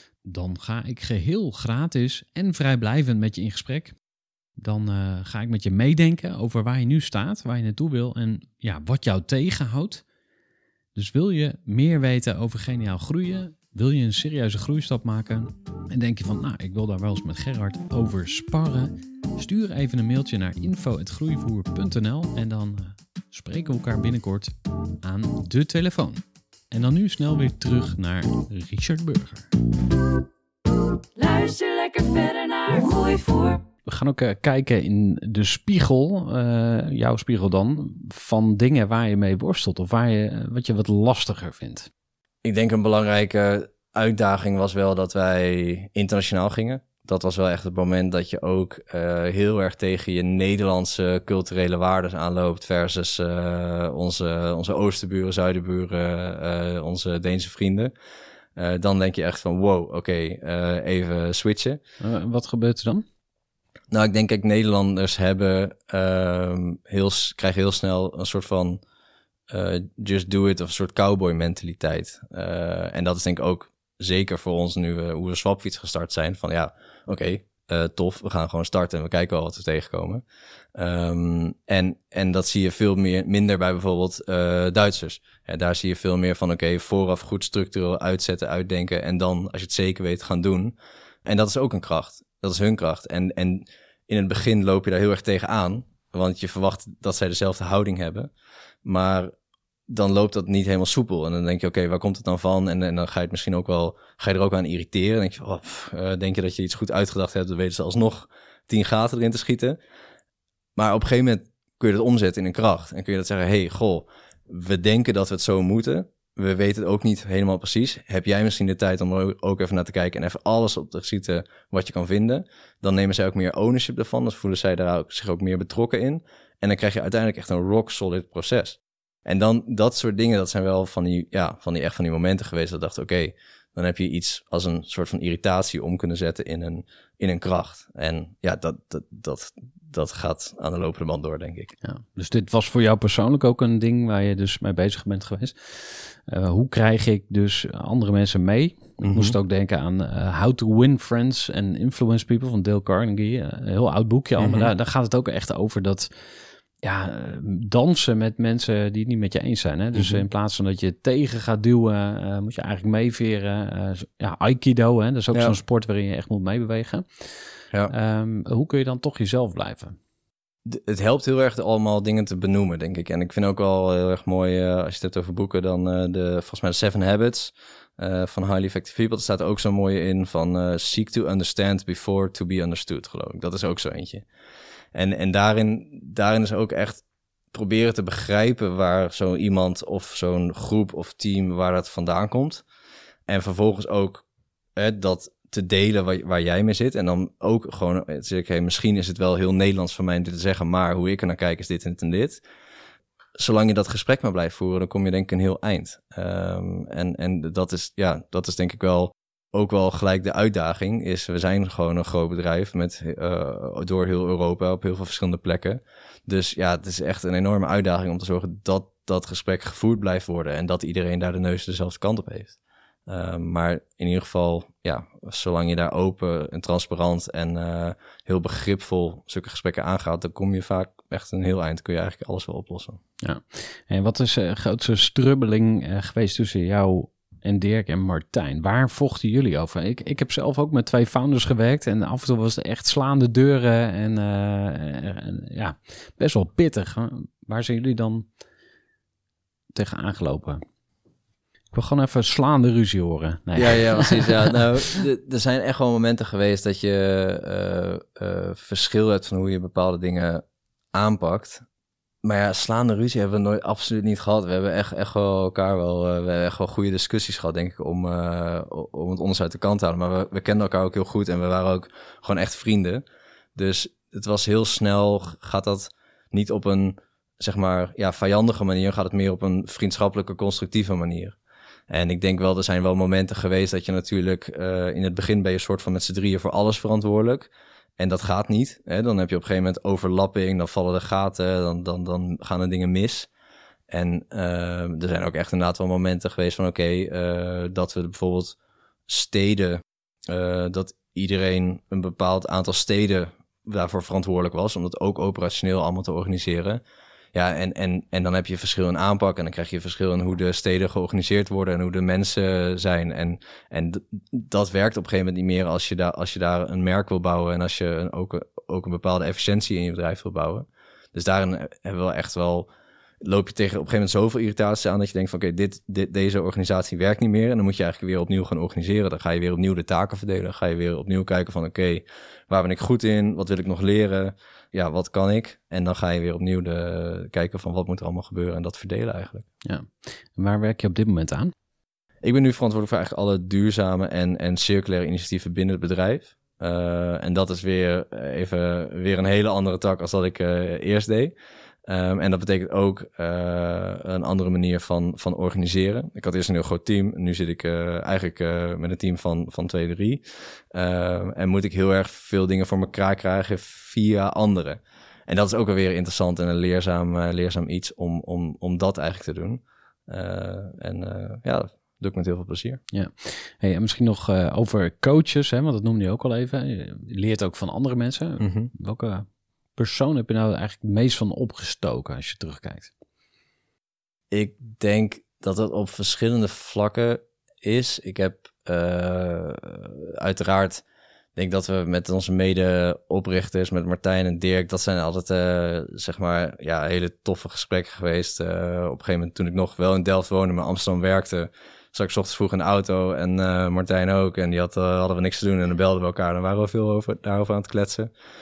Dan ga ik geheel gratis en vrijblijvend met je in gesprek. Dan eh, ga ik met je meedenken over waar je nu staat, waar je naartoe wil en ja, wat jou tegenhoudt. Dus wil je meer weten over geniaal groeien? Wil je een serieuze groeistap maken? En denk je van, nou, ik wil daar wel eens met Gerard over sparren? Stuur even een mailtje naar info.groeivoer.nl en dan eh, spreken we elkaar binnenkort aan de telefoon. En dan nu snel weer terug naar Richard Burger. Luister lekker verder naar Groeivoer. We gaan ook eh, kijken in de spiegel, eh, jouw spiegel dan, van dingen waar je mee worstelt of waar je, eh, wat je wat lastiger vindt. Ik denk een belangrijke uitdaging was wel dat wij internationaal gingen. Dat was wel echt het moment dat je ook eh, heel erg tegen je Nederlandse culturele waarden aanloopt versus eh, onze, onze oosterburen, zuidenburen, eh, onze Deense vrienden. Dan denk je echt van wow, oké, even switchen. Wat gebeurt er dan? Nou, ik denk kijk, Nederlanders hebben ehm, heel, krijgen heel snel een soort van just do it of een soort cowboy mentaliteit. En dat is denk ik ook zeker voor ons nu we hoe we Swapfiets gestart zijn. Van ja, oké, eh, tof, we gaan gewoon starten en we kijken wel wat we tegenkomen. Ehm, en, en dat zie je veel meer, minder bij bijvoorbeeld eh, Duitsers. Daar zie je veel meer van oké, vooraf goed structureel uitzetten, uitdenken en dan als je het zeker weet gaan doen. En dat is ook een kracht. Dat is hun kracht. En, en in het begin loop je daar heel erg tegen aan. Want je verwacht dat zij dezelfde houding hebben. Maar dan loopt dat niet helemaal soepel. En dan denk je, oké, waar komt het dan van? En, en dan ga je het misschien ook wel, ga je er ook aan irriteren. Denk je, oh, eh, denk je dat je iets goed uitgedacht hebt, dan weten ze alsnog tien gaten erin te schieten. Maar op een gegeven moment kun je dat omzetten in een kracht. En kun je dat zeggen, hey, goh, we denken dat we het zo moeten. We weten het ook niet helemaal precies. Heb jij misschien de tijd om er ook even naar te kijken en even alles op te schieten wat je kan vinden? Dan nemen zij ook meer ownership ervan. Dan voelen zij daar ook, zich ook meer betrokken in. En dan krijg je uiteindelijk echt een rock solid proces. En dan dat soort dingen, dat zijn wel van die, ja, van die echt van die momenten geweest. Dat ik dacht, oké, dan heb je iets als een soort van irritatie om kunnen zetten in een, in een kracht. En ja, dat, dat, dat, dat gaat aan de lopende band door, denk ik. Ja, dus dit was voor jou persoonlijk ook een ding waar je dus mee bezig bent geweest. Uh, hoe krijg ik dus andere mensen mee? Ik Mhm. moest ook denken aan uh, How to Win Friends and Influence People van Dale Carnegie. Uh, een heel oud boekje al, Mhm. maar daar, daar gaat het ook echt over dat ja, eh, dansen met mensen die het niet met je eens zijn. Hè? Dus Mhm. in plaats van dat je tegen gaat duwen, uh, moet je eigenlijk meeveren. Uh, ja, Aikido, hè? dat is ook Ja. zo'n sport waarin je echt moet meebewegen. Ja. Um, hoe kun je dan toch jezelf blijven? D- het helpt heel erg allemaal dingen te benoemen, denk ik. En ik vind ook wel heel erg mooi, uh, als je het hebt over boeken, dan de, volgens mij de Seven Habits uh, van Highly Effective People. Er staat ook zo mooi in van uh, seek to understand before to be understood, geloof ik. Dat is ook zo eentje. En, en daarin, daarin is ook echt proberen te begrijpen waar zo iemand of zo'n groep of team, waar dat vandaan komt. En vervolgens ook hè, dat te delen waar, jij mee zit. En dan ook gewoon zeg ik, hey, misschien is het wel heel Nederlands van mij om dit te zeggen, maar hoe ik er naar kijk is dit en dit en dit. Zolang je dat gesprek maar blijft voeren, dan kom je denk ik een heel eind. Um, en, en dat is, ja, dat is denk ik wel ook wel gelijk de uitdaging. Is we zijn gewoon een groot bedrijf met uh, door heel Europa op heel veel verschillende plekken. Dus ja, het is echt een enorme uitdaging om te zorgen dat dat gesprek gevoerd blijft worden en dat iedereen daar de neus dezelfde kant op heeft. Uh, maar in ieder geval, ja, zolang je daar open en transparant en uh, heel begripvol zulke gesprekken aangaat, dan kom je vaak echt een heel eind. Kun je eigenlijk alles wel oplossen. Ja. En wat is de grootste strubbeling geweest tussen jou en Dirk en Martijn? Waar vochten jullie over? Ik, ik heb zelf ook met twee founders gewerkt en af en toe was het echt slaande deuren en, en ja, best wel pittig. Waar zijn jullie dan tegen aangelopen? Ik wil gewoon even slaande ruzie horen. Nee. Ja, ja, precies. Ja. nou, er zijn echt wel momenten geweest dat je uh, uh, verschil hebt van hoe je bepaalde dingen aanpakt. Maar ja, slaande ruzie hebben we nooit absoluut niet gehad. We hebben echt, echt wel elkaar wel, uh, we hebben echt wel goede discussies gehad, denk ik, om, om het onderste uit de kant te houden. Maar we, we kenden elkaar ook heel goed en we waren ook gewoon echt vrienden. Dus het was heel snel, gaat dat niet op een, zeg maar, ja, vijandige manier, gaat het meer op een vriendschappelijke, constructieve manier. En ik denk wel, er zijn wel momenten geweest dat je natuurlijk uh, in het begin ben je soort van met z'n drieën voor alles verantwoordelijk. En dat gaat niet. Hè? Dan heb je op een gegeven moment overlapping, dan vallen de gaten, dan, dan, dan gaan er dingen mis. En uh, er zijn ook echt inderdaad wel momenten geweest van oké, uh, dat we bijvoorbeeld steden, uh, dat iedereen een bepaald aantal steden daarvoor verantwoordelijk was, om dat ook operationeel allemaal te organiseren. Ja, en, en, en dan heb je verschil in aanpak en dan krijg je verschil in hoe de steden georganiseerd worden en hoe de mensen zijn. En, en dat werkt op een gegeven moment niet meer als je, daar, als je daar een merk wil bouwen en als je ook, ook een bepaalde efficiëntie in je bedrijf wil bouwen. Dus daarin hebben we echt wel, loop je tegen op een gegeven moment zoveel irritatie aan dat je denkt van oké, okay, dit, dit, deze organisatie werkt niet meer. En dan moet je eigenlijk weer opnieuw gaan organiseren. Dan ga je weer opnieuw de taken verdelen. Dan ga je weer opnieuw kijken van oké, okay, waar ben ik goed in? Wat wil ik nog leren? ja, wat kan ik? En dan ga je weer opnieuw de, kijken van wat moet er allemaal gebeuren en dat verdelen eigenlijk. Ja. En waar werk je op dit moment aan? Ik ben nu verantwoordelijk voor eigenlijk alle duurzame en, en circulaire initiatieven binnen het bedrijf. Uh, en dat is weer even weer een hele andere tak als dat ik uh, eerst deed. Um, en dat betekent ook uh, een andere manier van, van organiseren. Ik had eerst een heel groot team. Nu zit ik uh, eigenlijk uh, met een team van, van twee, drie. Ehm, en moet ik heel erg veel dingen voor elkaar krijgen via anderen. En dat is ook alweer interessant en een leerzaam, leerzaam iets om, om, om dat eigenlijk te doen. en ja, dat doe ik met heel veel plezier. Ja, hey, en misschien nog over coaches, hè, want dat noemde je ook al even. Je leert ook van andere mensen. Mm -hmm. Welke persoon heb je nou eigenlijk het meest van opgestoken als je terugkijkt? Ik denk dat het op verschillende vlakken is. Ik heb uh, uiteraard denk dat we met onze mede-oprichters, met Martijn en Dirk, dat zijn altijd, eh, zeg maar, ja, hele toffe gesprekken geweest. Eh, op een gegeven moment, toen ik nog wel in Delft woonde, maar Amsterdam werkte, zat ik ochtends vroeg de auto en eh, Martijn ook. En die had, eh, hadden we niks te doen en dan belden we elkaar. Dan waren we veel over, daarover aan het kletsen.